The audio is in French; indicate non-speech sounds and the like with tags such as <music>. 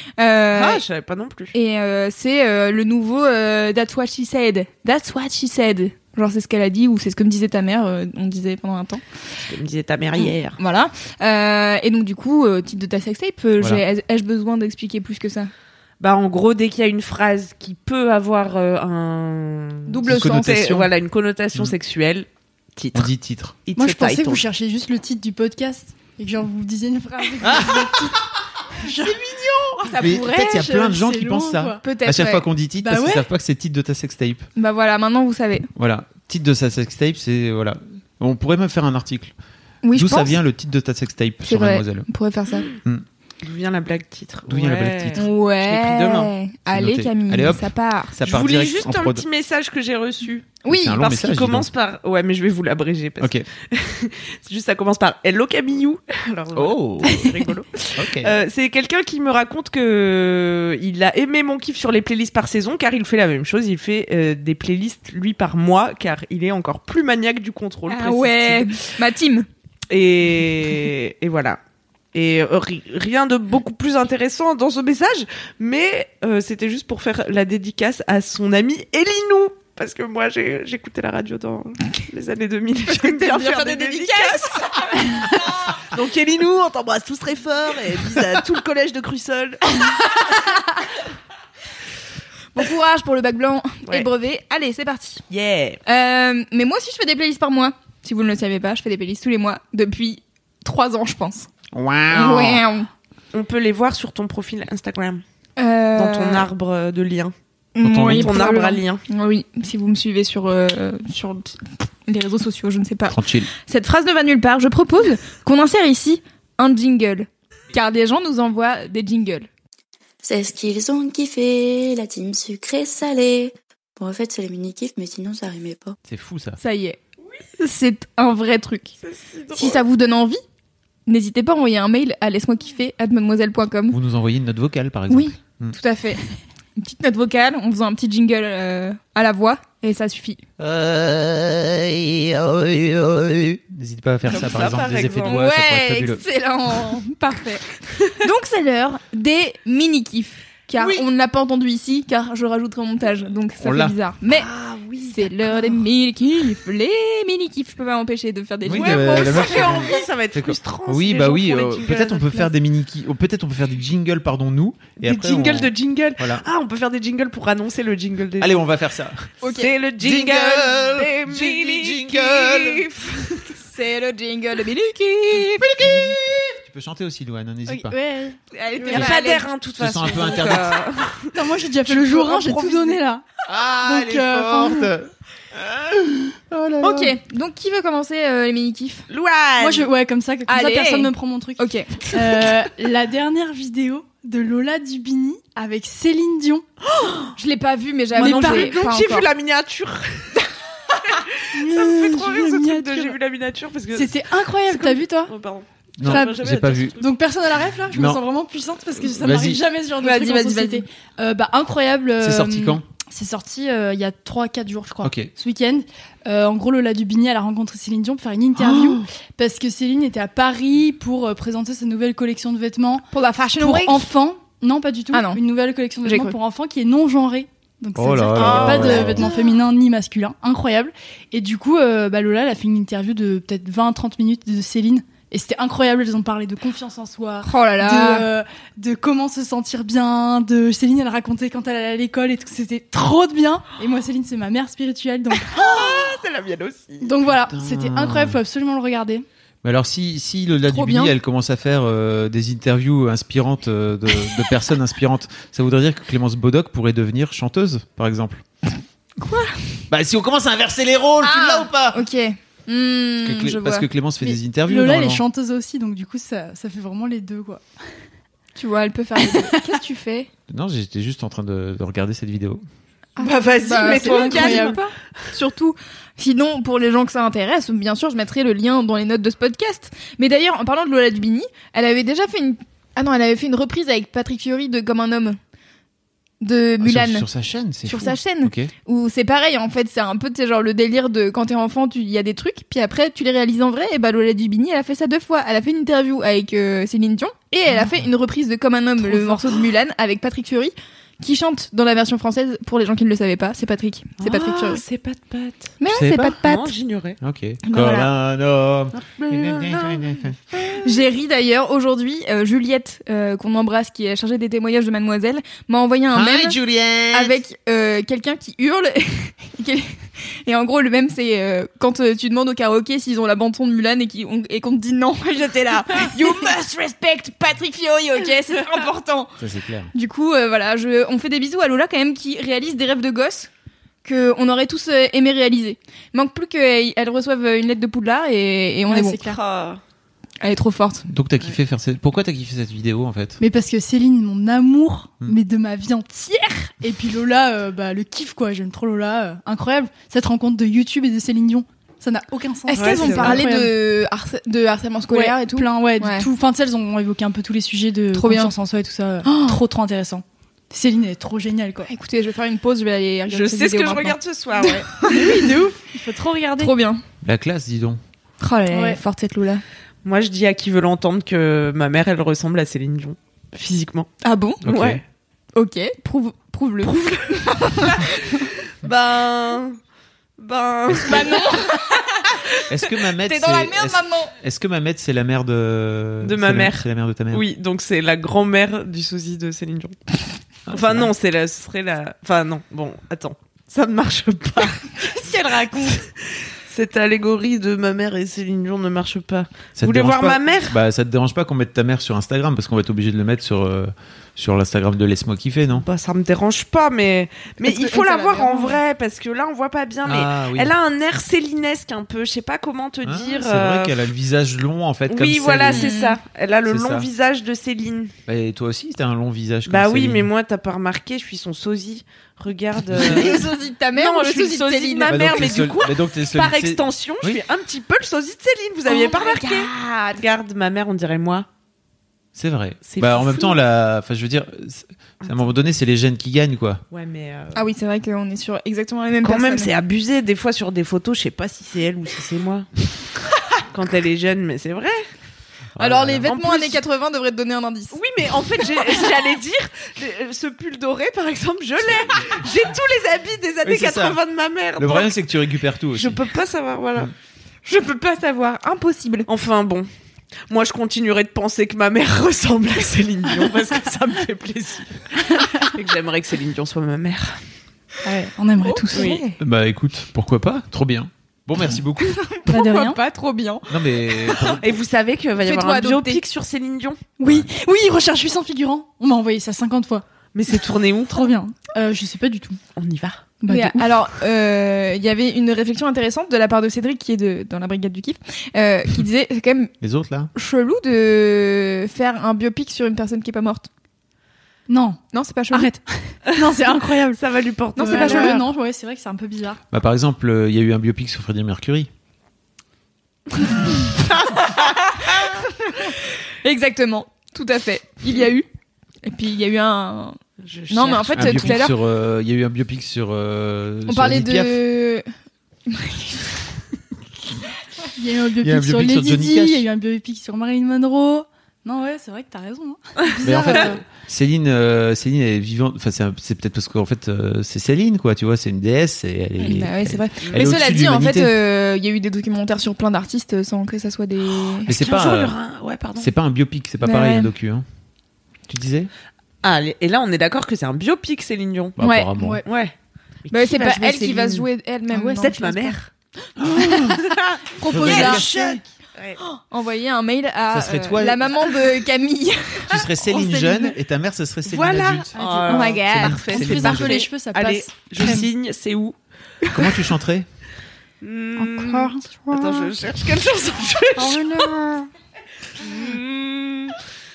Euh, Ah, je savais pas non plus. Et euh, c'est euh, le nouveau euh, That's what she said. That's what she said. Genre c'est ce qu'elle a dit ou c'est ce que me disait ta mère, euh, on disait pendant un temps. Comme disait ta mère hier. Voilà. Euh, et donc du coup, euh, titre de ta sextape, euh, Voilà. j'ai- ai- ai-je besoin d'expliquer plus que ça Bah, en gros, dès qu'il y a une phrase qui peut avoir euh, un. Double Une sens. connotation. C'est- Voilà, une connotation Mm. sexuelle. On Titre. dit titre. It's Moi, a je pensais que title. vous cherchiez juste le titre du podcast. et que genre vous me disiez une Ah, phrase. <laughs> ça Mais pourrait. peut-être il y a je- plein de gens c'est qui pensent loin, ça. quoi. Peut-être. À chaque ouais. fois qu'on dit titre, Bah parce qu'ils ouais. savent pas que c'est titre de ta sextape. Bah voilà, maintenant vous savez. Voilà. Titre de sa sextape, c'est. Voilà. On pourrait même faire un article. Oui, je D'où pense. ça vient le titre de ta sextape C'est sur vrai. Mademoiselle On pourrait faire ça. D'où vient la blague titre D'où vient la Ouais. blague titre Ouais. demain. Allez noté. Camille, Allez, hop. ça part. Ça Je part voulais direct en juste un prod. petit message que j'ai reçu. Oui, C'est un long parce message, qu'il dis donc. commence par. Ouais, mais je vais vous l'abréger. Parce Ok. que juste, ça commence par Hello Camillou. <laughs> Alors, voilà, Oh c'est rigolo. <laughs> Ok. Euh, c'est quelqu'un qui me raconte que euh, il a aimé mon kiff sur les playlists par saison car il fait la même chose. Il fait euh, des playlists lui par mois car il est encore plus maniaque du contrôle. Ah précise-t-il. ouais, ma team. Et, et voilà. Et euh, ri- rien de beaucoup plus intéressant dans ce message, mais euh, c'était juste pour faire la dédicace à son ami Elinou. Parce que moi, j'ai- j'écoutais la radio dans les années 2000. J'aime <laughs> bien faire, des, dédicaces. Donc Elinou, on t'embrasse tous très fort et bise à tout le collège de Crussol. Bon courage pour le bac blanc et Ouais. le brevet. Allez, c'est parti. <laughs> Yeah. Euh, mais moi aussi, je fais des playlists par mois. Si vous ne le savez pas, je fais des playlists tous les mois depuis trois ans, je pense. Wow. Ouais. On peut les voir sur ton profil Instagram, Euh, dans ton arbre de lien, Dans ton oui, lit. ton arbre à lien. Oui, si vous me suivez sur, euh, sur les réseaux sociaux, je ne sais pas. Tranquille. Cette phrase ne va nulle part. Je propose qu'on insère ici un jingle. Car des gens nous envoient des jingles. C'est ce qu'ils ont kiffé, la team sucrée salée. Bon, en fait, c'est les mini-kiffs, mais sinon, ça rimait pas. C'est fou ça. Ça y est. C'est un vrai truc. Si ça vous donne envie, n'hésitez pas à envoyer un mail à laisse-moi kiffer at mademoiselle.com. Vous nous envoyez une note vocale par exemple. Oui, tout à fait. Une petite note vocale en faisant un petit jingle euh, à la voix et ça suffit. Euh, N'hésite pas à faire Comme ça par ça, exemple, par des effets de exemple. voix, ça pourrait être fabuleux. excellent, <laughs> parfait. Donc c'est l'heure des mini kifs car Oui. on ne l'a pas entendu ici car je rajouterai au montage donc ça On fait l'a. bizarre. Mais Ah oui. c'est l'heure des mini kifs, les mini kifs. Je peux pas m'empêcher de faire des Oui, jingles. la- la meuf, J'ai elle- envie, ça va être D'accord. frustrant. si Oui, les bah gens oui, font les euh, jingles à peut-être on notre peut faire place. des mini qui- oh, peut-être on peut faire des jingles pardon nous et des après jingles on- de jingle. <laughs> voilà. Ah, on peut faire des jingles pour annoncer le jingle des. Allez, on va faire ça. Ok. C'est le jingle, des Jingle, mini jingle. kiffs. <laughs> C'est le jingle des mini kifs. Tu peux chanter aussi Douane, hein, n'hésite pas. ouais. Allez, Il t'es n'y a prête, pas allez. d'air, hein, de toute Je te façon. sens un peu Donc, Internet. euh, Putain, moi j'ai déjà fait Tu le peux jour 1, j'ai tout improviser. donné là. Ah, Donc, euh, Ok, donc qui veut commencer euh, les mini kifs Louane. Moi je ouais comme ça, comme ça Allez. personne ne me prend mon truc. Ok. Euh, la dernière vidéo de Lola Dubini avec Céline Dion. Je l'ai pas vu, mais Moi j'avoue. non, j'ai j'ai pas j'ai encore. vu <laughs> la miniature. Ça me fait trop Euh, rire ce j'ai truc de miniature. j'ai vu la miniature parce que. C'était incroyable, C'est t'as vu toi Oh, pardon. Non, Fab. j'ai pas vu. Donc personne à la ref là, je me Non. sens vraiment puissante parce que ça Vas-y. m'arrive jamais ce genre de Vas-y, truc en vas-y, société. Euh, bah incroyable. euh, C'est sorti quand C'est sorti euh, il y a 3-4 jours je crois. Ok. Ce week-end, Euh, en gros, Lola Dubini, elle a rencontré Céline Dion pour faire une interview Ah. parce que Céline était à Paris pour euh, présenter sa nouvelle collection de vêtements Pour la Fashion pour Week. enfants. Non, pas du tout. Ah non. Une nouvelle collection de J'ai vêtements cru. pour enfants qui est non genrée. Donc, ça Oh veut là dire qu'il n'y là a pas là là. de vêtements féminins ni masculins. Incroyable. Et du coup, euh, bah, Lola, elle a fait une interview de peut-être 20-30 minutes de Céline. Et c'était incroyable. Elles ont parlé de confiance en soi, Oh là là. de, euh, de comment se sentir bien, de Céline, elle racontait quand elle allait à l'école et tout. C'était trop de bien. Et moi, Céline, c'est ma mère <laughs> spirituelle. Donc, Ah, c'est la mienne aussi. donc voilà, Putain. c'était incroyable. Faut absolument le regarder. Mais alors si si Lola Trop Dubini bien. elle commence à faire euh, des interviews inspirantes euh, de, de personnes inspirantes, ça voudrait dire que Clémence Bodoc pourrait devenir chanteuse par exemple. Quoi Bah si on commence à inverser les rôles, tu Ah. l'as ou pas Ok. Hmm, Parce que Clé- je vois. Parce que Clémence fait Mais des interviews. Lola, elle est normalement. chanteuse aussi. Donc, du coup, ça, ça fait vraiment les deux, quoi. <laughs> Tu vois, elle peut faire. les <laughs> deux. Qu'est-ce que tu fais Non, j'étais juste en train de, de regarder cette vidéo. Bah vas-y, Bah, c'est mets-toi au nickel. calme. incroyable. Surtout, sinon, pour les gens que ça intéresse, bien sûr, je mettrai le lien dans les notes de ce podcast. Mais d'ailleurs, en parlant de Lola Dubini, elle avait déjà fait une. Ah non, elle avait fait une reprise avec Patrick Fiori de Comme un homme de Ah, sur- Mulan. Sur, sa chaîne, c'est Sur fou. sa chaîne. Ok. Où c'est pareil, en fait, c'est un peu, tu sais, genre le délire de quand t'es enfant, tu- il y a des trucs, puis après, tu les réalises en vrai, et bah Lola Dubini, elle a fait ça deux fois. Elle a fait une Ah. interview avec euh, Céline Dion, et elle a fait une reprise de Comme un homme, le morceau de Mulan, avec Patrick Fury, qui chante dans la version française, pour les gens qui ne le savaient pas, c'est Patrick. Ah, C'est Patrick Fiori. C'est pas de pâte. Mais ouais, savais c'est pas pas de patte. Non, j'ignorais. Ok. Comme voilà. un homme. J'ai ri d'ailleurs aujourd'hui. euh, Juliette, euh, qu'on embrasse, qui est chargée des témoignages de Mademoiselle, m'a envoyé un mème Juliette avec euh, quelqu'un qui hurle. <laughs> et en gros, le même, c'est euh, quand euh, tu demandes au karaoké s'ils ont la bande-son de Mulan et qui- on- et qu'on te dit non, <laughs> j'étais là. You must respect Patrick Fiori, ok C'est important. Ça, c'est clair. Du coup, euh, voilà, je, on fait des bisous à Lola quand même qui réalise des rêves de gosse que on aurait tous euh, aimé réaliser. Manque plus qu'elle elle reçoive euh, une lettre de Poudlard et, et on Ah, Ouais, est bon. c'est clair. Elle est trop forte. Donc, t'as kiffé faire cette. Pourquoi t'as kiffé cette vidéo en fait Mais parce que Céline, mon amour, Mm. mais de ma vie entière. Et puis Lola, euh, bah, le kiff quoi. J'aime trop Lola. euh, incroyable. Cette rencontre de YouTube et de Céline Dion. Ça n'a aucun sens. Est-ce Ouais, qu'elles ont c'est parlé incroyable. de, harce- de harcèlement scolaire Ouais, et tout Plein, ouais, de Ouais. tout. Enfin, tu sais, elles ont évoqué un peu tous les sujets de Trop bien. confiance en soi et tout <gasps> ça. trop, trop intéressant. Céline, elle est trop géniale quoi. Écoutez, je vais faire une pause, je vais aller regarder Je cette sais ce vidéo que je maintenant. regarde ce soir. ouais. oui, de ouf. Il faut trop regarder. Trop bien. La classe, dis donc. Oh là là, Ouais. forte cette Lola. Moi, je dis à qui veut l'entendre que ma mère, elle ressemble à Céline Dion. Physiquement. Ah bon Ok. Ouais. Ok, prouve, prouve-le. Ben. Ben. bah non, Est-ce que Mamet, t'es dans la c'est- merde, est-ce- maman est-ce que Mamet, c'est la mère de De ma c'est la- mère. C'est la mère de ta mère. Oui, donc c'est la grand-mère du sosie de Céline Dion. Enfin, non, Ah, c'est la, ce serait la. Enfin, non, bon, attends. Ça ne marche pas. <laughs> Qu'est-ce qu'elle raconte Cette allégorie de ma mère et Céline Dion ne marche pas. Ça te Vous voulez dérange voir pas ma mère Bah, ça te dérange pas qu'on mette ta mère sur Instagram parce qu'on va être obligé de le mettre sur euh, sur l'Instagram de laisse-moi kiffer, non Bah, ça me dérange pas, mais. Mais Parce que il faut elle, ça va la voir bien, en ouais. vrai, parce que là, on voit pas bien, mais. Ah oui. Elle a un air célinesque un peu, je sais pas comment te Ah, dire. C'est euh, vrai qu'elle a le visage long en fait. comme Oui, Céline. voilà, Céline. c'est ça. Elle a le C'est long ça. visage de Céline. Bah, Et toi aussi, t'as un long visage. Comme bah oui, Céline. mais moi, t'as pas remarqué, je suis son sosie. <laughs> Regarde. euh, Le sosie de ta mère Non, ou le je suis le sosie de sosie de Céline ma- Bah, donc, mère, t'es mais du seul- coup, mais donc, t'es seul- Par c'est- extension, Oui. je suis un petit peu le sosie de Céline, vous aviez Oh pas my remarqué. God. Regarde, ma mère, on dirait moi. C'est vrai. C'est Bah, en fou. même temps, la... enfin, je veux dire, c'est- à un moment donné, c'est les gènes qui gagnent, quoi. Ouais, mais. euh, Ah oui, c'est vrai qu'on est sur exactement la même Quand personne. même, c'est abusé. Des fois, sur des photos, je sais pas si c'est elle ou si <laughs> c'est moi. Quand elle est jeune, mais c'est vrai. Oh Alors les vêtements En plus- années 80 devraient te donner un indice. Oui, mais en fait, j'ai- <laughs> j'allais dire, euh, ce pull doré, par exemple, <laughs> je l'ai. J'ai tous les habits des années Oui, c'est ça. 80 de ma mère. Le donc problème, c'est que tu récupères tout aussi. je peux pas savoir, voilà. Je peux pas savoir, impossible. Enfin bon, moi je continuerai de penser que ma mère <laughs> ressemble à Céline Dion parce que ça me fait plaisir. <laughs> Et que j'aimerais que Céline Dion soit ma mère. Ah On aimerait Oh. tous. Oui. Bah écoute, pourquoi pas Trop bien. Bon, <laughs> merci beaucoup. Pas de rien. pas trop bien. Non mais pour- Et vous savez qu'il va y Fais-toi avoir un adopter. biopic sur Céline Dion Oui, oui, recherche 800 figurants. On m'a envoyé ça 50 fois. Mais c'est tourné où Trop bien. Euh, je sais pas du tout. <laughs> On y va. Bah, Oui, de ouf. alors, euh, il y avait une réflexion intéressante de la part de Cédric, qui est de, dans la brigade du kiff, euh, qui disait c'est quand même les autres là chelou de faire un biopic sur une personne qui est pas morte. Non, Non, c'est pas chelou. arrête. non, c'est incroyable. Ça va lui porter. Non, c'est pas Ouais, chelou. ouais, Euh, Non, ouais, c'est vrai que c'est un peu bizarre. Bah par exemple, euh, il y a eu un biopic sur Freddie Mercury. Exactement, tout à fait. Il y a eu. Et puis il y a eu un. Non, mais en fait, Un tout à biopic l'heure, sur euh, il y a eu un biopic sur euh, on sur parlait Edith Piaf. de. Il y a eu un y a un biopic sur biopic sur Lady Johnny Di, il y a Cash. eu un biopic sur Marilyn Monroe. Non, ouais, c'est vrai que t'as raison. hein. C'est Mais en bizarre, fait, euh. Céline, euh, Céline elle est vivante. Enfin, c'est un- c'est peut-être parce qu'en fait, euh, c'est Céline, quoi. Tu vois, c'est une déesse. Et elle est, Bah ouais, c'est vrai. elle est Mais au-dessus cela de dit, en fait, l'humanité. euh, il y a eu des documentaires sur plein d'artistes sans que ça soit des. mais c'est pas, euh, Ouais, pardon. c'est pas un biopic, c'est pas Bah pareil ouais. un docu. hein. Tu disais Ah, et là, on est d'accord que c'est un biopic, Céline Dion. Bah, Ouais, apparemment. ouais. Ouais. Bah, c'est pas elle qui va <laughs> se jouer elle-même. Ah ouais, non, Peut-être je ma pense pas. mère. Oh Propose Yes, à- choc. envoyer un mail à Ça serait euh, toi. la maman de <laughs> Camille. Tu serais Céline Céline. jeune et ta mère, ce serait Céline Voilà. adulte. Oh my god. parfait. On c'est frise les un peu parfaits. les cheveux, ça Allez, passe. je Crème. signe, c'est où Comment tu <laughs> chanterais Hmm. Encore. Attends, je cherche quelque chose. Je- Oh non. Hmm.